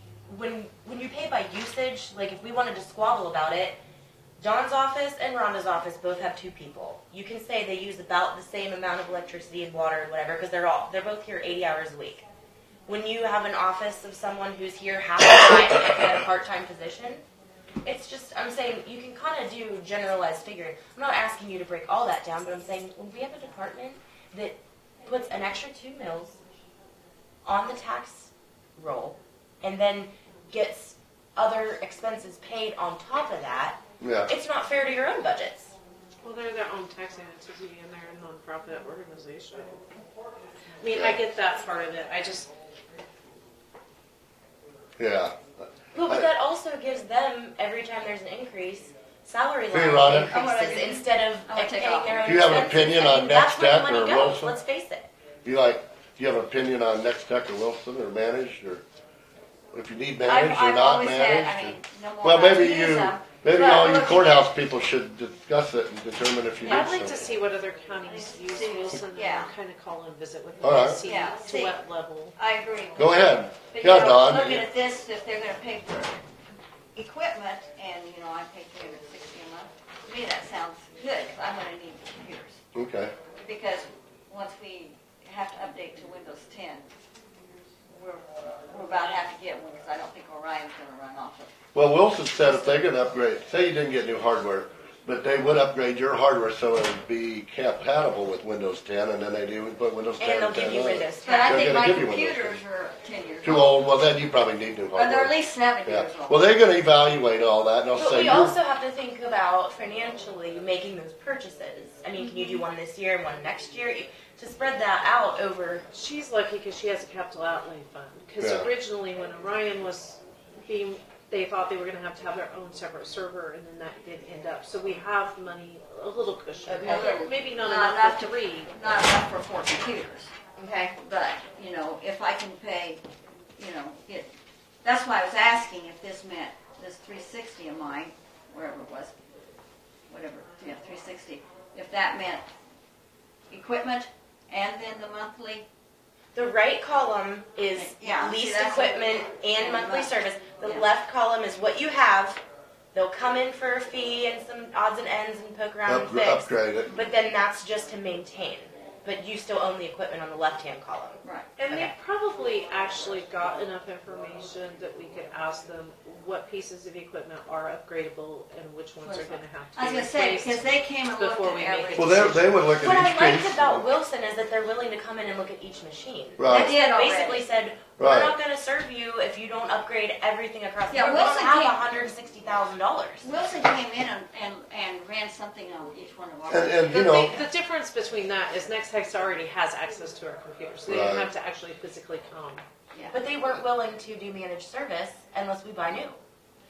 when, when you pay by usage, like if we wanted to squabble about it, Don's office and Rhonda's office both have two people. You can say they use about the same amount of electricity and water and whatever, because they're all, they're both here eighty hours a week. When you have an office of someone who's here half the time and in a part-time position, it's just, I'm saying, you can kinda do generalized figuring. I'm not asking you to break all that down, but I'm saying, when we have a department that puts an extra two mills on the tax roll and then gets other expenses paid on top of that, Yeah, it's not fair to your own budgets. Well, they're their own taxing entity and they're a nonprofit organization. I mean, I get that part of it, I just, yeah. Well, I- but that also gives them, every time there's an increase, salary line Hey, Rhonda. I wanna increases take- instead of I wanna paying take their own off. Do you have an expenses. opinion I on mean, that's Next where the Act money or goes, Wilson? Let's face it. You like, do you have an opinion on Next Tech or Wilson or managed or if you need I've, managed or I've not always said, I mean, managed? no or- more. Well, about maybe to use you, them. maybe but all you look at- courthouse people should discuss it and determine if you I'd like need some. to see what other counties use Wilson Yeah. and kind of call and visit with All them, right. see Yeah, to see. what level. I agree. Go ahead. But you Yeah, know, Don. Looking at this, if they're gonna pay for equipment, and, you know, I pay three hundred and sixty a month, to me, that sounds good, 'cause I'm gonna need computers. Okay. Because once we have to update to Windows ten, we're, we're about to have to get one, because I don't think Orion's gonna run off of. Well, Wilson said if they're gonna upgrade, say you didn't get new hardware, but they would upgrade your hardware so it would be compatible with Windows ten, and then they do, we put Windows ten And they'll and give 10 you on it. Windows But 10. I They're think gonna my give you one of those computers are ten years Too old, old, well, then you probably need new or hardware. they're at least seven Yeah, years old. well, they're gonna evaluate all that, and they'll But say, we you're, also have to think about financially making those purchases. I mean, can you Mm-hmm. do one this year and one next year? To spread that out over She's lucky because she has a capital outlay fund, because Yeah. originally when Orion was being, they thought they were gonna have to have their own separate server, and then that did end up, so we have money, a little cushion, Okay. Uh, maybe not Not enough enough for to- three. Not enough for four computers. Okay. But, you know, if I can pay, you know, it, that's why I was asking if this meant this three sixty of mine, wherever it was, whatever, yeah, three sixty, if that meant equipment and then the monthly, The right column is Yeah, see, leased that's- equipment and and monthly month- service. The yeah. left column is what you have. They'll come in for a fee and some odds and ends and poke around upgra- and fix. upgrade it. But then that's just to maintain. But you still own the equipment on the left-hand column. right. And they Okay. probably actually got enough information that we could ask them what pieces of equipment are upgradable and which ones are gonna have to I was be gonna say, replaced. because they came and looked before we at make every. it. Well, they, they would look What I at each liked piece. about Wilson is that they're willing to come in and look at each machine. They Right, did already. Basically said, we're Right. not gonna serve you if you don't upgrade everything across the Yeah, board. We don't Wilson have came- hundred and sixty thousand dollars. Wilson came in and, and, and ran something on each one of ours. and, and, The you know, thing- The difference between that is NextHex already has access to our computers, so they Right. don't have to actually physically come. But they weren't willing to do managed service unless we buy new.